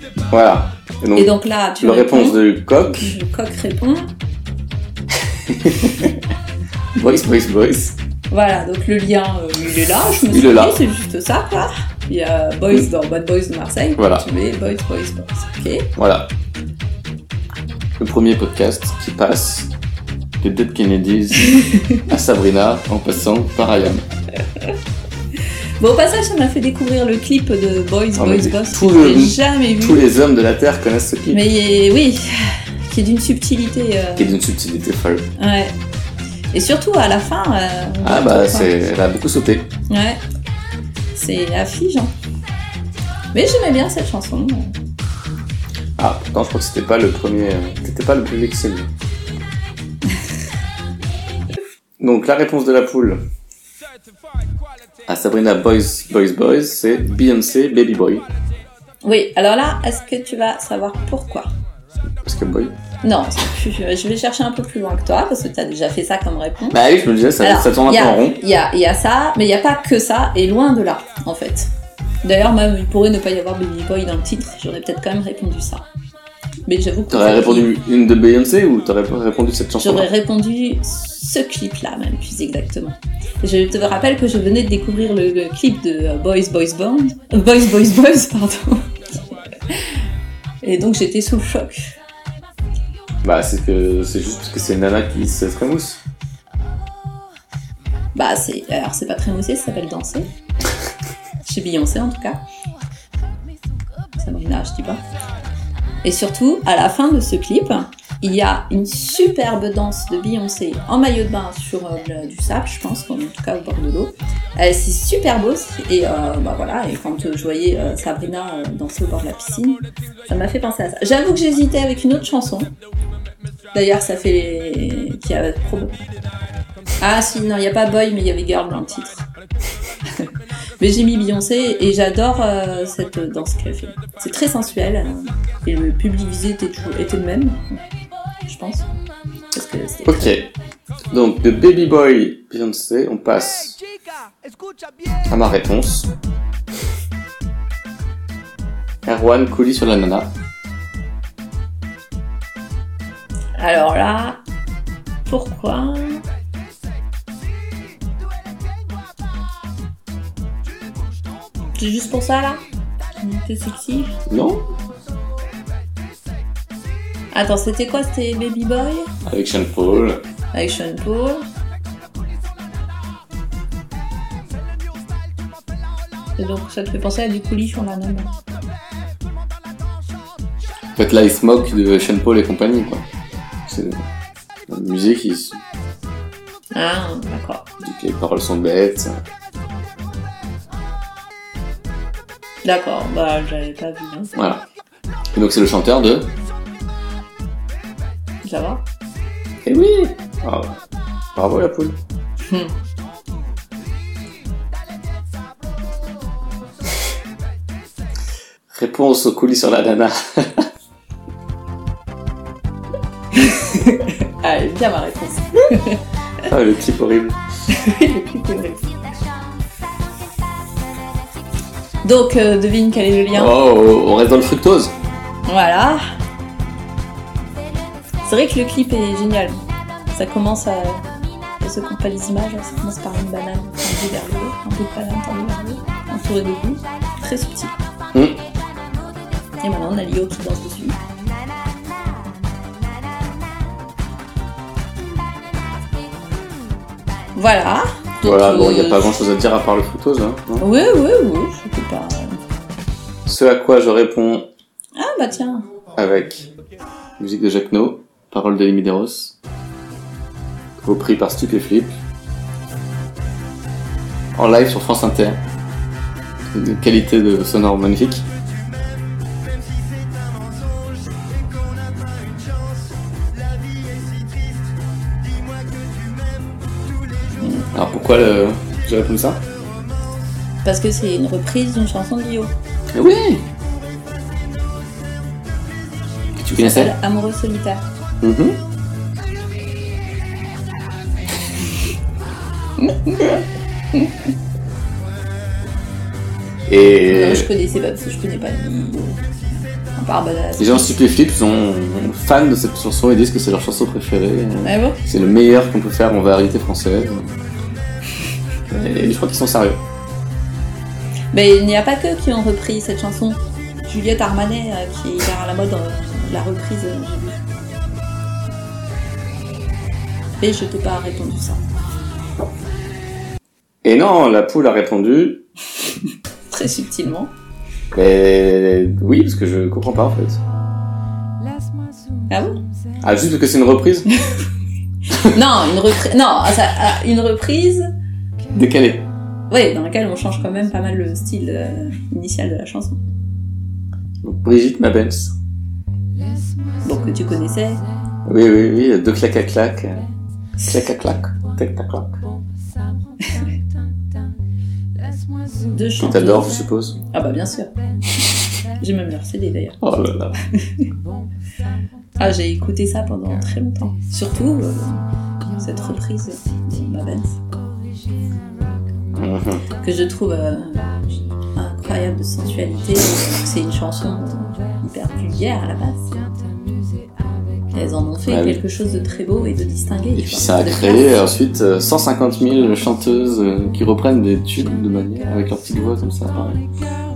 Voilà. Et donc, Et donc là, tu la réponds. réponse du coq, Le coq répond. Boris, Boris, Boris. Voilà, donc le lien, euh, il est là. Je me Il suis est là. dit, c'est juste ça, quoi. Il y a Boys dans Bad Boys de Marseille. Voilà. Tu mets Boys, Boys, Boys. Ok. Voilà. Le premier podcast qui passe de Dead Kennedys à Sabrina en passant par Ayam. Bon, au passage, ça m'a fait découvrir le clip de Boys, Ah, mais Boys, c'est Boys. tout que le- j'ai jamais vu. Tous les hommes de la Terre connaissent ce clip. Mais oui, qui est d'une subtilité. euh, Qui est d'une subtilité folle. Ouais. Et surtout, à la fin. euh, on Ah bah, voit tout, quoi. c'est, elle a beaucoup sauté. Ouais. C'est affligeant. Mais j'aimais bien cette chanson. Ah, pourtant, je crois que c'était pas le premier, euh, c'était pas le plus vexé. Donc, la réponse de la poule à Sabrina Boys, Boys, Boys, c'est Beyoncé, Baby Boy. Oui, alors là, est-ce que tu vas savoir pourquoi Parce que boy. Non, c'est plus- je vais chercher un peu plus loin que toi parce que tu as déjà fait ça comme réponse. Bah oui, je me disais, ça, Alors, ça tourne un il y peu a- en rond. Il y a, il y a ça, mais il n'y a pas que ça, et loin de là, en fait. D'ailleurs, même, il pourrait ne pas y avoir Baby Boy dans le titre, j'aurais peut-être quand même répondu ça. Mais j'avoue que. T'aurais répondu une de Beyoncé ou t'aurais pas répondu cette chanson J'aurais répondu ce clip-là, même plus exactement. Je te rappelle que je venais de découvrir le, le clip de euh, Boys Boys Band. euh, Boys Boys Boys, pardon. Et donc j'étais sous le choc. Bah, c'est que c'est juste parce que c'est Nana qui se trémousse. Bah, c'est. Alors, c'est pas très moussé, ça s'appelle Danser. Chez Beyoncé, en tout cas. Sabrina, je dis pas. Et surtout, à la fin de ce clip, il y a une superbe danse de Beyoncé en maillot de bain sur euh, le- du sable, je pense, en tout cas au bord de l'eau. Euh, c'est super beau. c'est- Et euh, bah voilà, et quand euh, je voyais euh, Sabrina euh, danser au bord de la piscine, ça m'a fait penser à ça. J'avoue que j'hésitais avec une autre chanson. D'ailleurs, ça fait. qui a prob- ah si, non, il n'y a pas Boy, mais il y avait Girl dans le titre. mais j'ai mis Beyoncé et j'adore euh, cette danse qu'elle fait. C'est très sensuel euh, et le public visé était, toujours, était le même, je pense. Parce que c'était Ok. Donc, de Baby Boy, Beyoncé, on passe à ma réponse. Erwan Couli sur la nana. Alors là, pourquoi C'est juste pour ça là T'es sexy Non Attends, c'était quoi C'était Baby Boy Avec Sean Paul. avec Sean Paul. Et donc ça te fait penser à du coulis sur la nana. En fait, là, il se moque de Sean Paul et compagnie, quoi. C'est la musique, il se Ah, d'accord. dit que les paroles sont bêtes. D'accord, bah j'avais pas vu. hein. Voilà. Et donc, c'est le chanteur de. Ça va Eh oui Ah, Bravo, la poule. Hmm. Réponse au coulis sur la nana. Ah, elle est bien ma réponse. Ah, le clip horrible. Le clip est horrible. donc euh, devine quel est le lien. Oh, on reste dans le fructose. Oh. Voilà. C'est vrai que le clip est génial. Ça commence à. à se compte pas les images, ça commence par une banane tendue vers le haut, un peu de banane tendue vers le haut, entourée de boue, très subtil. Hmm. Et maintenant on a Lio qui danse dessus. Voilà. Donc, Voilà, bon, il n'y euh, a pas grand chose à dire à part le fructose. Hein, non Oui, oui, oui, je sais pas. Ce à quoi je réponds Ah bah tiens. avec musique de Jacques No, paroles de Limideros, au prix par Stupéflip, en live sur France Inter. Une qualité de sonore magnifique. Alors pourquoi le... j'ai répondu ça Parce que c'est une reprise d'une chanson de Lio. Oui Tu connaissais Amoureux solitaire. Mhm. Et Non, je connaissais pas parce que je connais pas ni. À part bah, Badass. les gens Stupéflip sont fans de cette chanson et disent que c'est leur chanson préférée. Ah bon C'est le meilleur qu'on peut faire en variété française. Et je crois qu'ils sont sérieux. Mais il n'y a pas que qui ont repris cette chanson. Juliette Armanet, euh, qui est hyper à la mode, euh, la reprise, euh, j'ai vu. Mais je t'ai pas répondu ça. Et non, la poule a répondu. Très subtilement. Mais oui, parce que je comprends pas en fait. Ah bon Ah, juste parce que c'est une reprise non, une reprise. Non, ça- ah, une reprise. Décalé. Ouais, dans laquelle on change quand même pas mal le style euh, initial de la chanson. Donc, Brigitte Mabels. Donc que tu connaissais. Oui, oui, oui, de clac à clac. euh, Clac à clac. Tac tac clac. Deux Que chanteuses. t'adores, je suppose. Ah bah bien sûr. j'ai même leur CD d'ailleurs. Oh là là. Ah, j'ai écouté ça pendant très longtemps. Surtout euh, cette reprise de Mabens, Mhm. que je trouve euh, incroyable de sensualité. C'est une chanson hyper vulgaire à la base. Et Elles en ont fait Ah oui. quelque chose de très beau et de distingué. Et tu puis vois, ça a de créé classe. ensuite euh, 150 000 chanteuses euh, qui reprennent des tubes de manière avec leur petite voix comme ça. pareil.